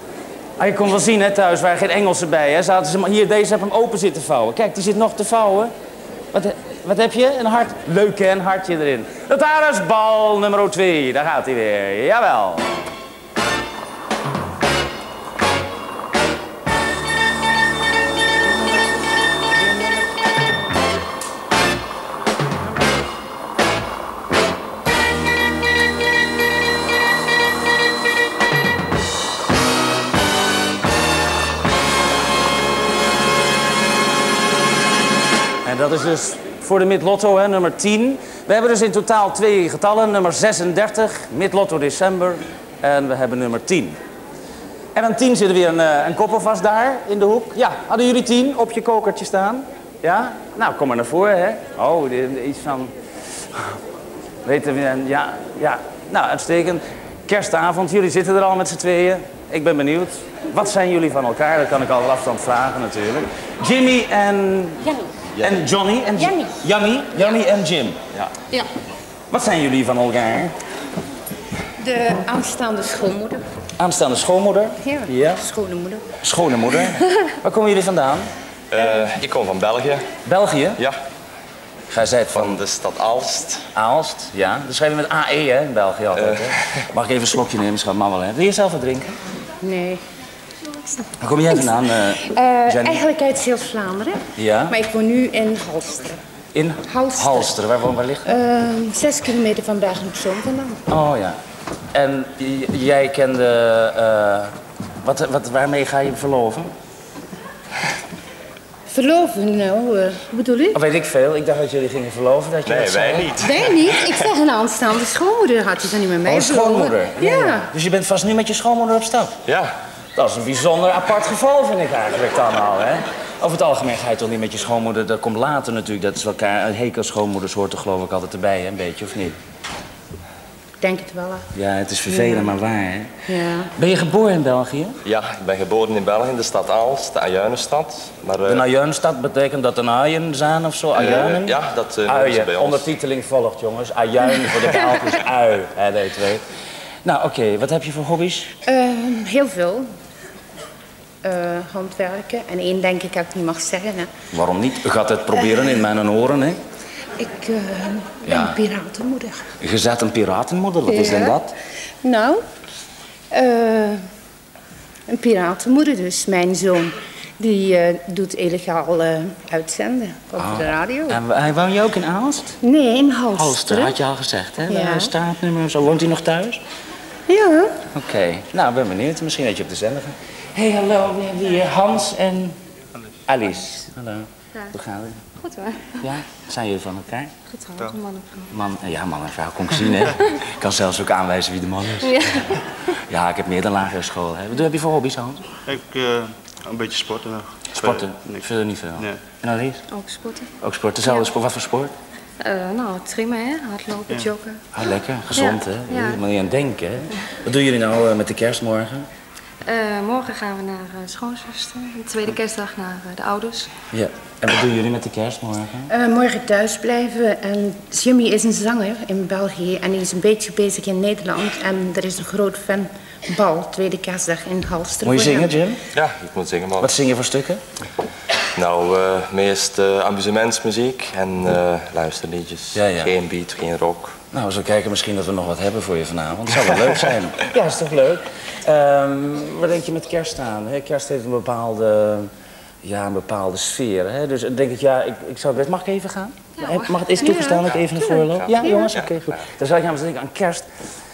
Ah, je kon wel zien, hè, thuis waren geen Engelsen bij. Hè. Zaten ze, hier, deze heb hem open zitten vouwen. Kijk, die zit nog te vouwen. Wat, wat heb je? Een hart? Leuk? Een hartje erin. Dat is bal nummer 2. Daar gaat hij weer. Jawel. Dat is dus voor de Midlotto, hè, nummer 10. We hebben dus in totaal twee getallen. Nummer 36, Midlotto december. En we hebben nummer 10. En aan 10 zit er weer een, eh, een koppel vast daar in de hoek. Ja, hadden jullie 10 op je kokertje staan? Ja? Nou, kom maar naar voren, hè. Oh, iets van... Weten we, ja, ja. Nou, uitstekend. Kerstavond, jullie zitten er al met z'n tweeën. Ik ben benieuwd. Wat zijn jullie van elkaar? Dat kan ik al op afstand vragen natuurlijk. Jimmy en... En Johnny en Jim- Jannie. Jannie, Jannie en Jim. Ja. Ja. Wat zijn jullie van elkaar? De aanstaande schoonmoeder. Aanstaande schoonmoeder. Ja. Ja. Schone moeder. Schone moeder. Waar komen jullie vandaan? Eh, ik kom van België. België? Ja, Gij zijt van van de stad Aalst. Aalst. Ja. Dat schrijven we met AE hè, in België altijd. hè? Mag ik even een slokje nemen, schat mama? Hè? Wil je zelf wat drinken? Nee. Waar kom jij vandaan, eh Eh, Jenny? eigenlijk uit Zeeuws-Vlaanderen. Ja. Maar ik woon nu in Halsteren. In Halsteren. Halsteren. Waar, woon- waar ligt dat? Ehm, zes kilometer van Bergen op Zoom vandaan. Oh ja. En jij kende... eh, wat, wat, waarmee ga je verloven? Verloven, nou, hoe bedoel u? Of weet ik veel. Ik dacht dat jullie gingen verloven. Dat je Nee, dat wij zei. niet. Wij niet. Ik zeg een aanstaande schoonmoeder. Had je dan niet met mij Oh, schoonmoeder. Ja. Dus je bent vast nu met je schoonmoeder op stap? Ja, Dat is een bijzonder apart geval, vind ik eigenlijk dan al, hè? Over het algemeen ga je toch niet met je schoonmoeder... Dat komt later natuurlijk. Dat is elkaar... Een hekel schoonmoeders hoort er geloof ik altijd erbij, hè? Een beetje, of niet? Ik denk het wel. hè. Ja, het is vervelend, maar waar, hè? Ja. Ben je geboren in België? ja, ik ben geboren in België, in de stad Aalst, de Ajuinenstad. Maar, eh, De Ajuinstad betekent dat een uien zijn of zo? Ajuinen? eh, ja, dat eh, ze bij ons. Ondertiteling volgt, jongens. Ajuin voor de Belgen is ui, hè, dat weet. Nou, oké. Wat heb je voor hobby's? Ehm, heel veel. Eh, handwerken. En één denk ik dat ik niet mag zeggen. Hè. Waarom niet? U gaat het proberen in mijn oren, hè? Ik eh, ben Ja. piratenmoeder. Je zet een piratenmoeder, wat is dan dat? Nou, eh, een piratenmoeder dus. Mijn zoon, die eh, doet illegaal eh, uitzenden op de radio. En woon je ook in Aalst? Nee, in Halster. Halster, had je al gezegd, hè? Ja. Staatnummer, zo. Woont hij nog thuis? Ja. Oké. Nou, ben benieuwd. Misschien dat je op de zender gaat. Hé, hey, hallo. We hebben hier Hans en Alice. Hallo. Hoe gaat het? Goed hoor. Ja? Zijn jullie van elkaar? Getrouwd, man en vrouw. Man, ja, man en vrouw kon ik zien, hè? Ik kan zelfs ook aanwijzen wie de man is. Ja. Ja, ik heb meer dan lagere school. Hè. Wat heb je voor hobby's, Hans? Ik eh, een beetje sporten nog. Sporten? Niks. Verder niet veel. Nee. En Alice? Ook sporten. Ook sport? Dezelfde sport? Wat voor sport? Eh, nou, trimmen, hè? hardlopen, joggen. Ah, lekker. Gezond, Ja, hè? ja. Je moet niet aan denken, hè? Wat doen jullie nou eh, met de kerstmorgen? Eh, morgen gaan we naar uh, schoonzuster. De tweede kerstdag naar eh, de ouders. Ja. En wat doen jullie met de kerstmorgen? Eh, morgen thuis blijven. En Jimmy is een zanger in België en hij is een beetje bezig in Nederland. En er is een groot fanbal, tweede kerstdag in Halster. Moet je zingen. Jim? Ja, ik moet zingen, man. Wat zing je voor stukken? Nou, eh, meest amusementsmuziek en eh, luisterliedjes. Ja, ja. Geen beat, geen rock. Nou, we zullen kijken misschien dat we nog wat hebben voor je vanavond. Zou wel leuk zijn. Ja, is toch leuk? Ehm waar denk je met kerst aan? Hè? Kerst heeft een bepaalde, ja, een bepaalde sfeer. Hè? Dus denk ik, ja, ik, ik zou best... Mag ik even gaan? Mag het is toegestaan dat ik even naar voren loop? Ja, jongens? Oké, goed. Dan zou ik namelijk denken aan kerst.